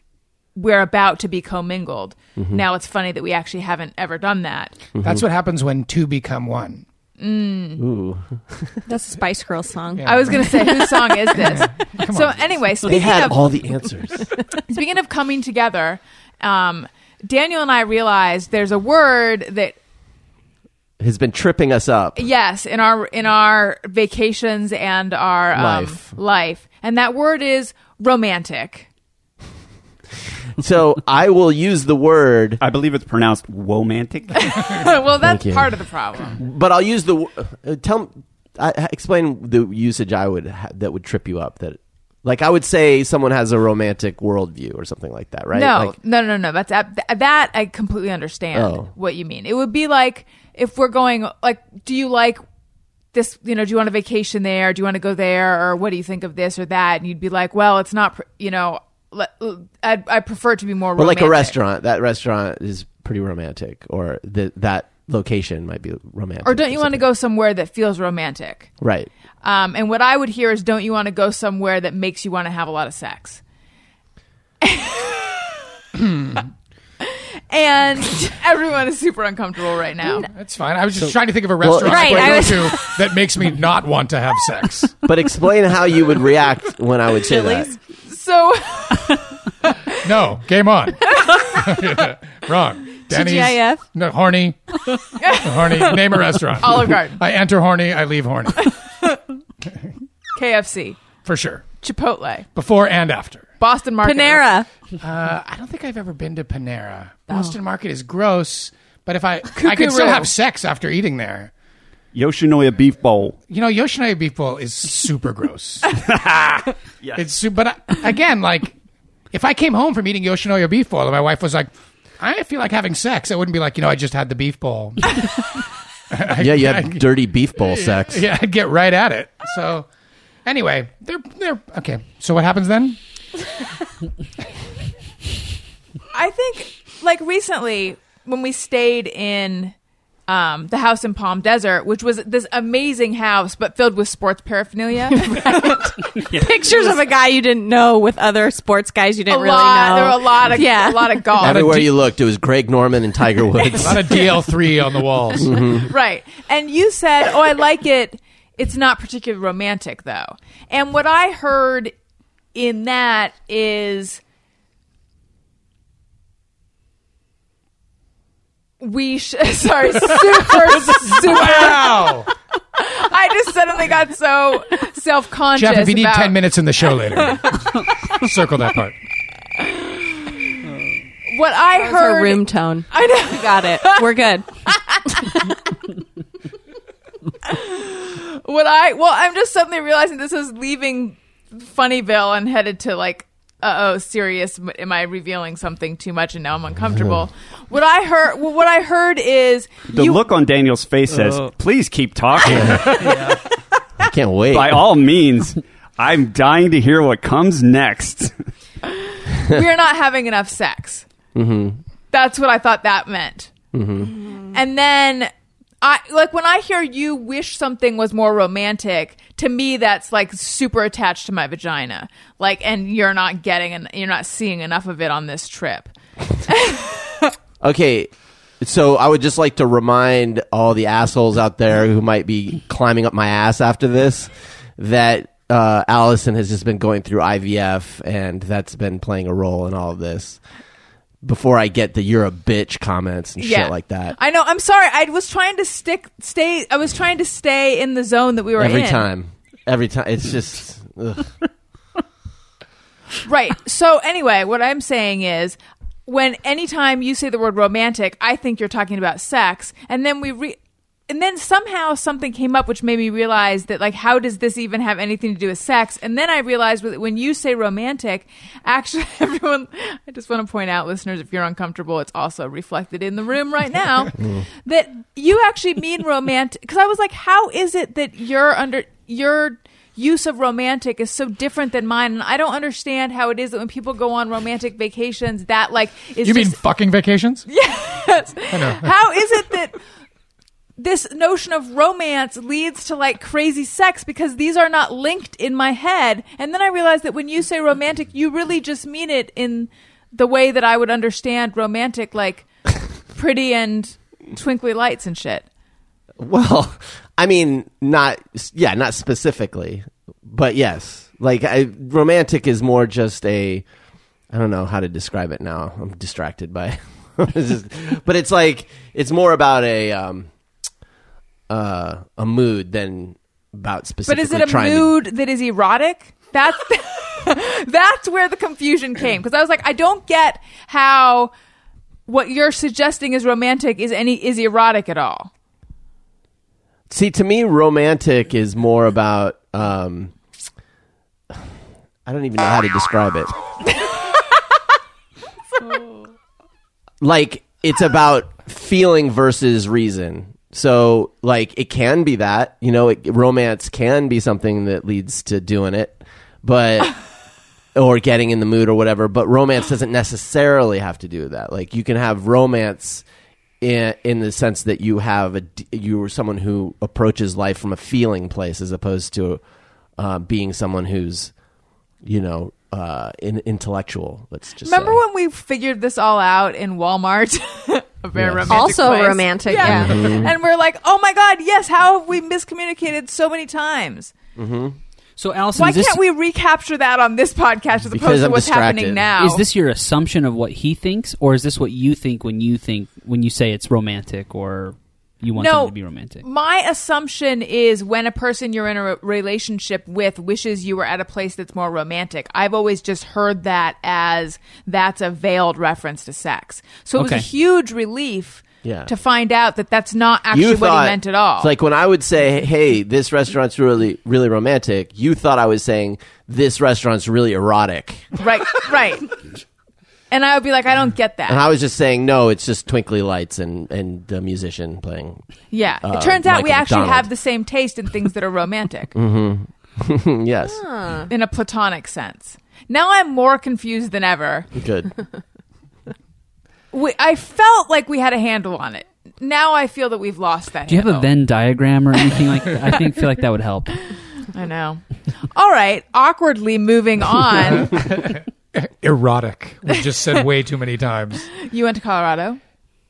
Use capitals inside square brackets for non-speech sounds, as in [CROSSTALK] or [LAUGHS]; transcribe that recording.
we're about to be commingled. Mm-hmm. Now it's funny that we actually haven't ever done that. That's what happens when two become one. Ooh, That's a Spice Girls song. Yeah. I was gonna say whose song [LAUGHS] is this? Come so on. anyway, speaking they had of all the answers. Speaking of coming together, um, Daniel and I realized there's a word that Has been tripping us up. yes in our in our vacations and our um, Life. life, and that word is romantic. [LAUGHS] So I will use the word, I believe it's pronounced womantic. [LAUGHS] well, that's you. part of the problem. but I'll use the w- uh, tell. I, explain the usage I would ha- that would trip you up. That like I would say someone has a romantic worldview or something like that, right? No, Like, no, no, no. That's ab- th- that I completely understand Oh. what you mean. It would be like if we're going like, do you like this? You know, do you want a vacation there? Do you want to go there? Or what do you think of this or that? And you'd be like, well, it's not. Pr- you know, le- I I prefer it to be more. Well, like a romantic. restaurant. That restaurant is pretty romantic, or the, that location might be romantic. Or don't you want to go somewhere that feels romantic? Right. Um, and what I would hear is, don't you want to go somewhere that makes you want to have a lot of sex? and [LAUGHS] everyone is super uncomfortable right now. That's fine. I was just trying to think of a restaurant Right, I I go was- to that makes me not want to have [LAUGHS] sex. But explain how you would react when I would say that. So [LAUGHS] No, game [LAUGHS] on. Wrong. Denny's. TGIF? No, horny. horny. Name a restaurant. Olive Garden, I enter horny. I leave horny KFC, for sure. Chipotle, Before and after. Boston Market, [LAUGHS] Panera. Uh, I don't think I've ever been to Panera. Oh. Boston Market is gross, but if [LAUGHS] I I could still Roo. have sex after eating there. Yoshinoya beef bowl. You know, Yoshinoya beef bowl is [LAUGHS] super gross. It's su- but I, again, like if I came home from eating Yoshinoya beef bowl and my wife was like, "I feel like having sex," I wouldn't be like, you know, I just had the beef bowl. Yeah, you have dirty beef bowl sex. [LAUGHS] yeah, I'd get right at it. So anyway, they're they're okay. So what happens then? I think like recently when we stayed in um, the house in Palm Desert, which was this amazing house but filled with sports [LAUGHS] paraphernalia. Pictures of a guy you didn't know with other sports guys you a didn't really lot, know. there were a lot of a Yeah. lot of golf, Every- Everywhere D- you looked, it was Greg Norman and Tiger Woods. [LAUGHS] A lot of DL three on the walls. Mm-hmm. right? And you said, "Oh, I like it. It's not particularly romantic, though." And what I heard in that is. We sh- [LAUGHS] sorry, super, super Wow, I just suddenly got so self conscious. Jeff. If you need about, ten minutes in the show [LAUGHS] later, circle that part. what I That's our heard, room tone. I know, [LAUGHS] Got it. We're good. what I well, I'm just suddenly realizing this is leaving Funnyville and headed to like, uh oh, serious. m- Am I revealing something too much? And now I'm uncomfortable. what I heard, well, what I heard is The you, look on Daniel's face says, Oh. "Please keep talking." [LAUGHS] I can't wait. By all means, I'm dying to hear what comes [LAUGHS] next. we're not having enough sex. That's what I thought that meant. Mm-hmm. And then I like when I hear you wish something was more romantic. To me, that's like super attached to my vagina. Like, and you're not getting and you're not seeing enough of it on this trip. Okay, so I would just like to remind all the assholes out there who might be climbing up my ass after this that uh, Allison has just been going through IVF, and that's been playing a role in all of this. Before I get the "you're a bitch" comments and shit like that, I know. I'm sorry. I was trying to stick, stay. I was trying to stay in the zone that we were every in. time, every time, it's just ugh. Right. So anyway, what I'm saying is when anytime you say the word romantic, I think you're talking about sex, and then we re- and then somehow something came up which made me realize that like how does this even have anything to do with sex and then i realized with- when you say romantic actually [LAUGHS] everyone i just want to point out listeners if you're uncomfortable it's also reflected in the room right now that you actually mean romantic because i was like how is it that you're under your use of romantic is so different than mine and i don't understand how it is that when people go on romantic vacations that like is You just mean fucking vacations? [LAUGHS] Yes. [LAUGHS] How is it that this notion of romance leads to like crazy sex because these are not linked in my head? And then I realized that when you say romantic, you really just mean it in the way that I would understand romantic, like pretty and twinkly lights and shit. Well, I mean, not yeah, not specifically, but yes, like I, romantic is more just a. I don't know how to describe it now. I'm distracted by, [LAUGHS] it's just- but it's like it's more about a um, uh, a mood than about But specifically. is it a trying to- mood that is erotic? That's [LAUGHS] that's where the confusion came because I was like, I don't get how what you're suggesting is romantic is any is erotic at all. See, to me, romantic is more about. Um, I don't even know how to describe it. like it's about feeling versus reason. So, like, it can be that you know, it, romance can be something that leads to doing it, but or getting in the mood or whatever. But romance doesn't necessarily have to do with that. Like you can have romance in, in the sense that you have a d- you are someone who approaches life from a feeling place as opposed to uh, being someone who's you know uh, in, intellectual. Let's just Remember say. when we figured this all out in Walmart? [LAUGHS] A very Yes. romantic Also place. romantic, yeah. And we're like, oh my God, yes, how have we miscommunicated so many times? So, Allison, Why is this, can't we recapture that on this podcast as opposed Because to I'm what's distracted. happening now? is this your assumption of what he thinks, or is this what you think when you think when you say it's romantic or you want no, something to be romantic? my assumption is when a person you're in a re- relationship with wishes you were at a place that's more romantic. I've always just heard that as that's a veiled reference to sex. So it was a Okay. huge relief Yeah. to find out that that's not actually what thought- he meant at all. It's like when I would say, "Hey, this restaurant's really, really romantic." You thought I was saying this restaurant's really erotic, [LAUGHS] Right, right. And I would be like, I don't get that. and I was just saying, "No, it's just twinkly lights and and the musician playing." [LAUGHS] yeah. uh, it turns out we Michael actually McDonald. Mm. have the same taste in things that are romantic yes, in a platonic sense. Now I'm more confused than ever. [LAUGHS] good. We, I felt like we had a handle on it. Now I feel that we've lost that. Do you have a handle. Venn diagram or anything like that? I think feel like that would help. I know. All right. Awkwardly moving [LAUGHS] on. Erotic. We just said way too many times. you went to Colorado.